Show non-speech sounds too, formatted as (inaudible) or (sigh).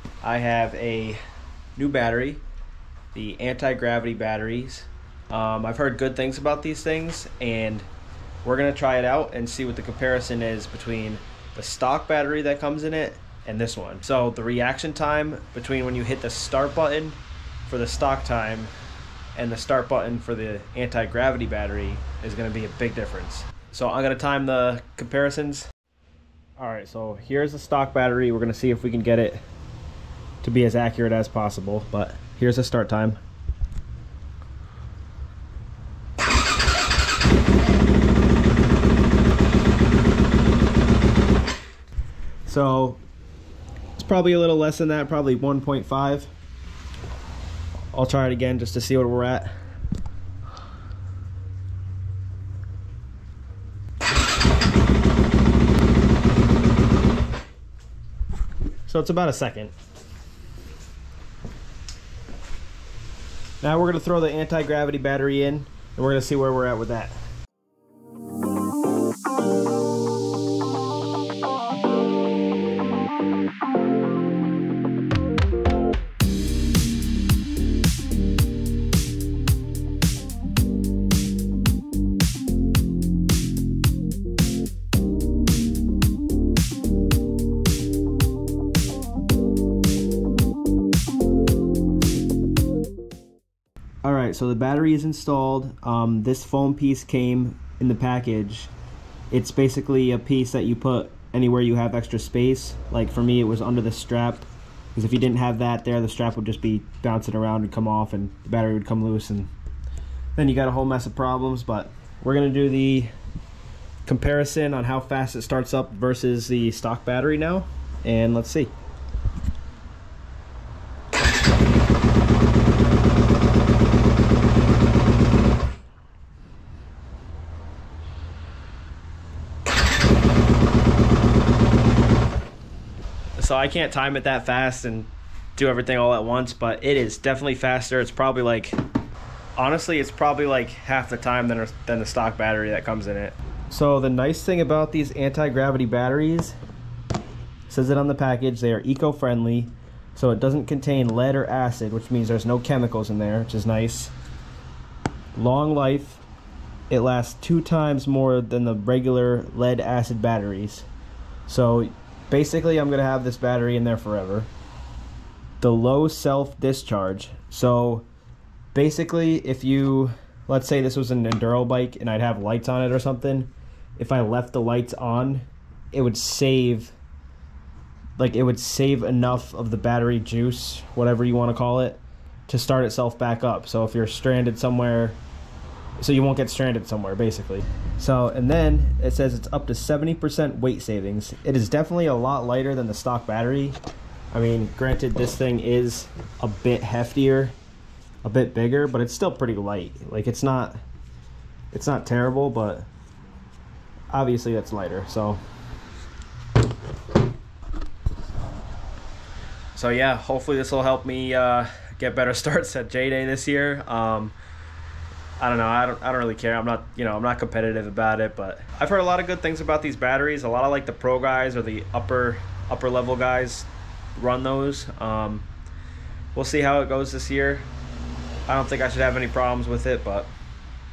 I have a new battery, the anti-gravity batteries. Um, I've heard good things about these things, and we're gonna try it out and see what the comparison is between the stock battery that comes in it and this one. So the reaction time between when you hit the start button for the stock time and the start button for the anti-gravity battery is going to be a big difference. So I'm going to time the comparisons. All right, so here's the stock battery. We're to see if we can get it to be as accurate as possible, but here's the start time. So it's probably a little less than that, probably 1.5. I'll try it again just to see where we're at. So it's about a second. Now we're going to throw the anti-gravity battery in and we're going to see where we're at with that. So the battery is installed. Um, this foam piece came in the package. It's basically a piece that you put anywhere you have extra space. Like for me, it was under the strap. Because if you didn't have that there, the strap would just be bouncing around and come off and the battery would come loose and then you got a whole mess of problems. But we're gonna do the comparison on how fast it starts up versus the stock battery now. And let's see. So I can't time it that fast and do everything all at once, but it is definitely faster. It's probably like, honestly, it's probably like half the time than, than the stock battery that comes in it. So the nice thing about these anti-gravity batteries, says it on the package, they are eco-friendly, so it doesn't contain lead or acid, which means there's no chemicals in there, which is nice. Long life, it lasts two times more than the regular lead acid batteries. So basically I'm gonna have this battery in there forever. The low self discharge. So basically if you let's say this was an enduro bike and I'd have lights on it or something, if I left the lights on, it would save like it would save enough of the battery juice, whatever you want to call it, to start itself back up. So if you're stranded somewhere so you won't get stranded somewhere basically. So and then it says it's up to 70% weight savings. It is definitely a lot lighter than the stock battery. I mean granted this thing is a bit heftier a bit bigger but it's still pretty light. Like it's not it's not terrible but obviously that's lighter so. So yeah hopefully this will help me uh, get better (laughs) starts at j-day this year. Um, I don't know. I don't. I don't really care. I'm not. You know. I'm not competitive about it. But I've heard a lot of good things about these batteries. A lot of like the pro guys or the upper upper level guys run those. Um, we'll see how it goes this year. I don't think I should have any problems with it. But